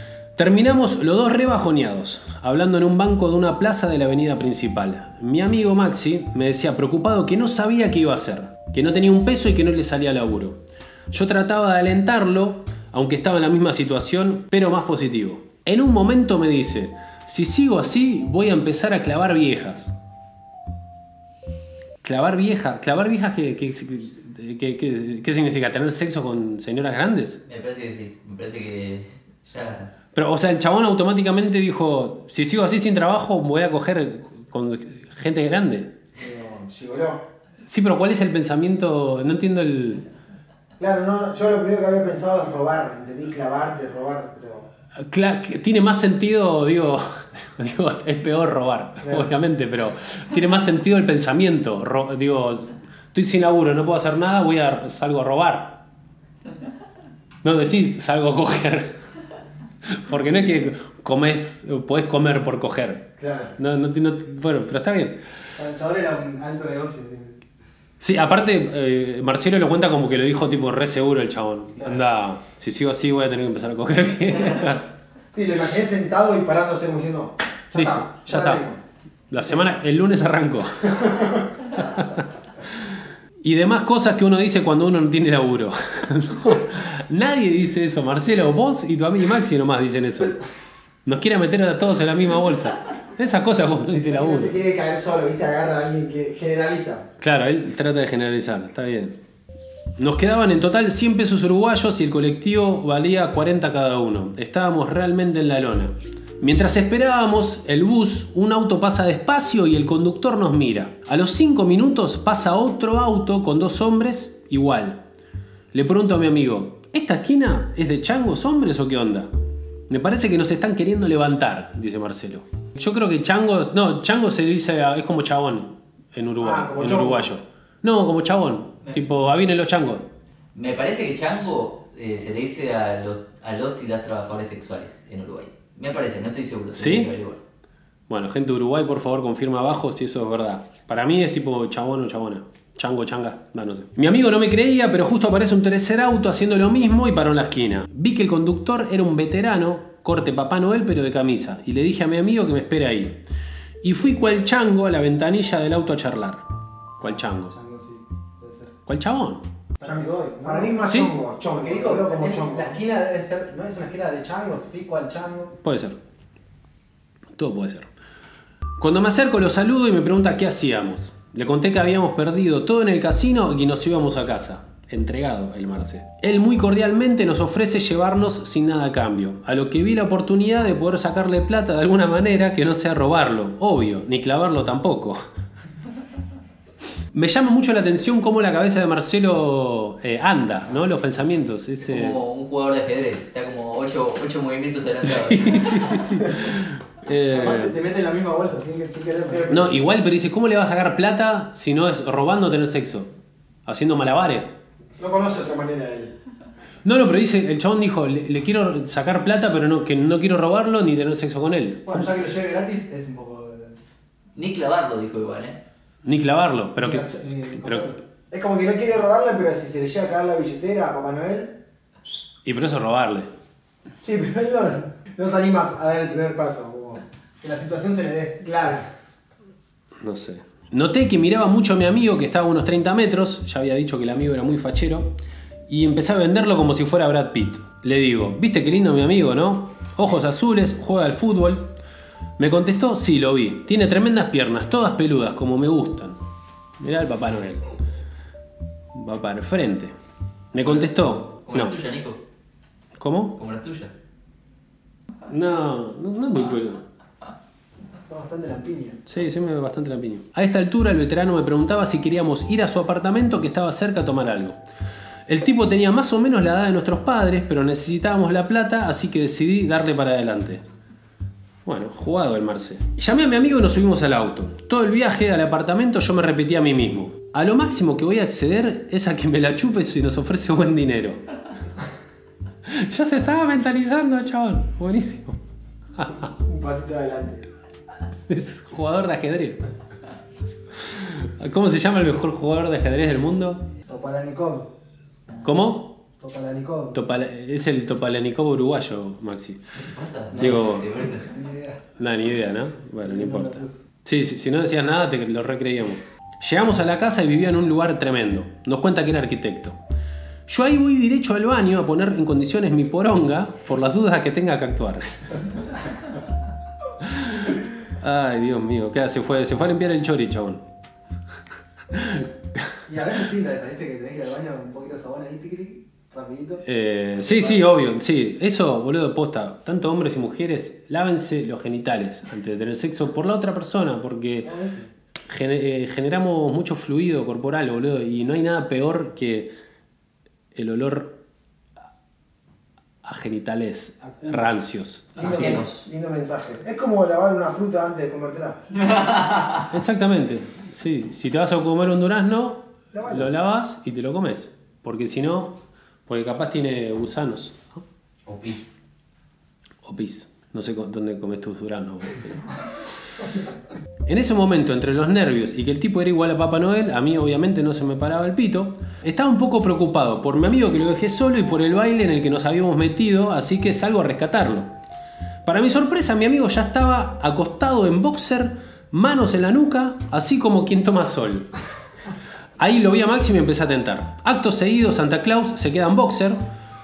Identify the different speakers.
Speaker 1: Terminamos los dos rebajoneados, hablando en un banco de una plaza de la avenida principal. Mi amigo Maxi me decía preocupado que no sabía qué iba a hacer, que no tenía un peso y que no le salía laburo. Yo trataba de alentarlo, aunque estaba en la misma situación, pero más positivo. En un momento me dice, si sigo así voy a empezar a clavar viejas. Clavar viejas, clavar viejas, ¿qué, qué, significa? ¿Tener sexo con señoras grandes?
Speaker 2: Me parece que sí, me parece que ya.
Speaker 1: Pero, o sea, el chabón automáticamente dijo, si sigo así sin trabajo, voy a coger con gente grande. Sí, pero ¿cuál es el pensamiento? No entiendo el...
Speaker 3: Claro, no, yo lo primero que había pensado es robar, entendí clavarte, robar, pero.
Speaker 1: Cla- que tiene más sentido, digo, digo, es peor robar,
Speaker 3: Claro.
Speaker 1: obviamente, pero tiene más sentido el pensamiento. Ro- digo, estoy sin laburo, no puedo hacer nada, voy a salgo a robar. No decís salgo a coger. Porque no es que comes, podés comer por coger.
Speaker 3: Claro.
Speaker 1: No, no, no- bueno, pero está bien.
Speaker 3: El chabón era un alto negocio. sí.
Speaker 1: Aparte, eh, Marcelo lo cuenta como que lo dijo tipo re seguro el chabón.
Speaker 3: Claro.
Speaker 1: Anda, si sigo así voy a tener que empezar a coger.
Speaker 3: Sí, lo imaginé sentado y parándose como diciendo. Ya
Speaker 1: Listo,
Speaker 3: está,
Speaker 1: ya
Speaker 3: la
Speaker 1: está. La semana, el lunes arranco. y demás cosas que uno dice cuando uno no tiene laburo. No, nadie dice eso, Marcelo, vos y tu amigo Maxi nomás dicen eso. Nos quiere meter a todos en la misma bolsa. Esas cosas cuando uno dice
Speaker 3: No
Speaker 1: laburo.
Speaker 3: se quiere caer solo, viste, agarra a alguien que generaliza.
Speaker 1: Claro, él trata de generalizar, está bien. Nos quedaban en total 100 pesos uruguayos y el colectivo valía 40 cada uno. Estábamos realmente en la lona. Mientras esperábamos el bus, un auto pasa despacio y el conductor nos mira. A los 5 minutos pasa otro auto con dos hombres igual. Le pregunto a mi amigo, ¿esta esquina es de changos hombres o qué onda? Me parece que nos están queriendo levantar, dice Marcelo. Yo creo que changos, no, chango se dice, es como chabón en Uruguay,
Speaker 3: Ah,
Speaker 1: en
Speaker 3: chongo.
Speaker 1: uruguayo. No, como chabón, tipo, ah, vienen los changos.
Speaker 2: Me parece que chango eh, se le dice a los, a los y las trabajadores sexuales en Uruguay. Me parece, no estoy seguro.
Speaker 1: ¿Sí? Bueno, gente de Uruguay, por favor, confirma abajo si eso es verdad. Para mí es tipo chabón o chabona. Chango, changa, no sé. Mi amigo no me creía, pero justo aparece un tercer auto haciendo lo mismo y paró en la esquina. Vi que el conductor era un veterano, corte Papá Noel, pero de camisa, y le dije a mi amigo que me espere ahí. Y fui cual chango a la ventanilla del auto a charlar. ¿Cuál chango?
Speaker 3: Chango, sí, puede ser.
Speaker 1: ¿Cuál chabón?
Speaker 3: Para mí es más
Speaker 1: ¿Sí?
Speaker 3: chongo. Chongo.
Speaker 4: Porque dijo,
Speaker 3: veo como
Speaker 4: es-
Speaker 3: chongo.
Speaker 4: la esquina debe ser, no es una esquina de changos, fico al chango.
Speaker 1: Puede ser. Todo puede ser. Cuando me acerco lo saludo y me pregunta qué hacíamos. Le conté que habíamos perdido todo en el casino y que nos íbamos a casa. Entregado el Marce. Él muy cordialmente nos ofrece llevarnos sin nada a cambio. A lo que vi la oportunidad de poder sacarle plata de alguna manera que no sea robarlo, obvio, ni clavarlo tampoco. Me llama mucho la atención cómo la cabeza de Marcelo eh, anda, ¿no? Los pensamientos. Ese...
Speaker 2: Como un jugador de ajedrez, está como 8 movimientos adelantados.
Speaker 1: sí, sí, sí, sí. Eh,
Speaker 4: te mete en la misma bolsa sin, que- sin querer ser.
Speaker 1: No, igual, pero dice, ¿cómo le va a sacar plata si no es robando o tener sexo? ¿Haciendo malabares?
Speaker 3: No conoce otra manera de él.
Speaker 1: No, no, pero dice, el chabón dijo, le, le quiero sacar plata, pero no, que no quiero robarlo ni tener sexo con él.
Speaker 4: Bueno, ya que lo lleve gratis es un poco.
Speaker 2: Ni clavarlo, dijo igual, ¿eh?
Speaker 1: Ni clavarlo, pero que... Pero,
Speaker 3: Es como que no quiere robarle, pero si se le llega a caer la billetera a Papá Noel.
Speaker 1: y por eso robarle.
Speaker 3: Sí, pero él no, no se anima a dar el primer paso. como-
Speaker 4: Que la situación se le dé.
Speaker 3: Claro.
Speaker 1: No sé. Noté que miraba mucho a mi amigo que estaba a unos 30 metros, ya había dicho que el amigo era muy fachero, y empecé a venderlo como si fuera Brad Pitt. Le digo, ¿viste qué lindo mi amigo, no? Ojos azules, juega al fútbol. Me contestó, sí, lo vi. Tiene tremendas piernas, todas peludas, como me gustan. Mirá el Papá Noel. Va para el frente. Me contestó,
Speaker 2: Como
Speaker 1: no.
Speaker 2: las tuyas, Nico.
Speaker 1: ¿Cómo?
Speaker 2: Como las tuyas.
Speaker 1: No, no, no es muy peludo.
Speaker 4: Bastante lampiña.
Speaker 1: Sí, sí me ve bastante lampiño. A esta altura el veterano me preguntaba si queríamos ir a su apartamento que estaba cerca a tomar algo. El tipo tenía más o menos la edad de nuestros padres, pero necesitábamos la plata, así que decidí darle para adelante. Bueno, jugado el Marce. Llamé a mi amigo y nos subimos al auto. Todo el viaje al apartamento yo me repetía a mí mismo. A lo máximo que voy a acceder es a que me la chupe si nos ofrece buen dinero. ya se estaba mentalizando el chabón. Buenísimo.
Speaker 3: Un pasito adelante.
Speaker 1: Es jugador de ajedrez. ¿Cómo se llama el mejor jugador de ajedrez del mundo?
Speaker 4: Topalanikov.
Speaker 1: ¿Cómo?
Speaker 4: Topalanikov.
Speaker 1: Topala- es el Topalanikov uruguayo, Maxi. Digo-
Speaker 2: No, ahorita.
Speaker 4: Ni idea.
Speaker 1: Nada, ni idea, ¿no? Bueno, no
Speaker 4: No
Speaker 1: importa. Sí, sí, si no decías nada, te lo recreíamos. Llegamos a la casa y vivía en un lugar tremendo. Nos cuenta que era arquitecto. Yo ahí voy derecho al baño a poner en condiciones mi poronga por las dudas que tenga que actuar. Ay, Dios mío, ¿qué hace? Se fue, se fue a limpiar el chori, chabón.
Speaker 4: Y a veces pinta esa, ¿viste? Que tenés que ir al baño con un poquito de jabón ahí, tiqui.
Speaker 1: Eh, sí, sí, obvio, sí. Eso, boludo, posta. Tanto hombres y mujeres, lávense los genitales antes de tener sexo por la otra persona, porque
Speaker 4: A veces.
Speaker 1: gene- eh, generamos mucho fluido corporal, boludo, y no hay nada peor que el olor a genitales rancios.
Speaker 3: Lindo, lindo mensaje. Es como lavar una fruta antes de comértela.
Speaker 1: Exactamente. Sí, si te vas a comer un durazno, lo lavas y te lo comes. Porque si no, porque capaz tiene gusanos. ¿no?
Speaker 2: O pis.
Speaker 1: O pis. No sé dónde comes tus pero- En ese momento, entre los nervios y que el tipo era igual a Papá Noel, a mí obviamente no se me paraba el pito. Estaba un poco preocupado por mi amigo que lo dejé solo y por el baile en el que nos habíamos metido, así que salgo a rescatarlo. Para mi sorpresa, mi amigo ya estaba acostado en boxer, manos en la nuca, así como quien toma sol. Ahí lo vi a Maxi y me empecé a tentar. Acto seguido, Santa Claus se queda en boxer.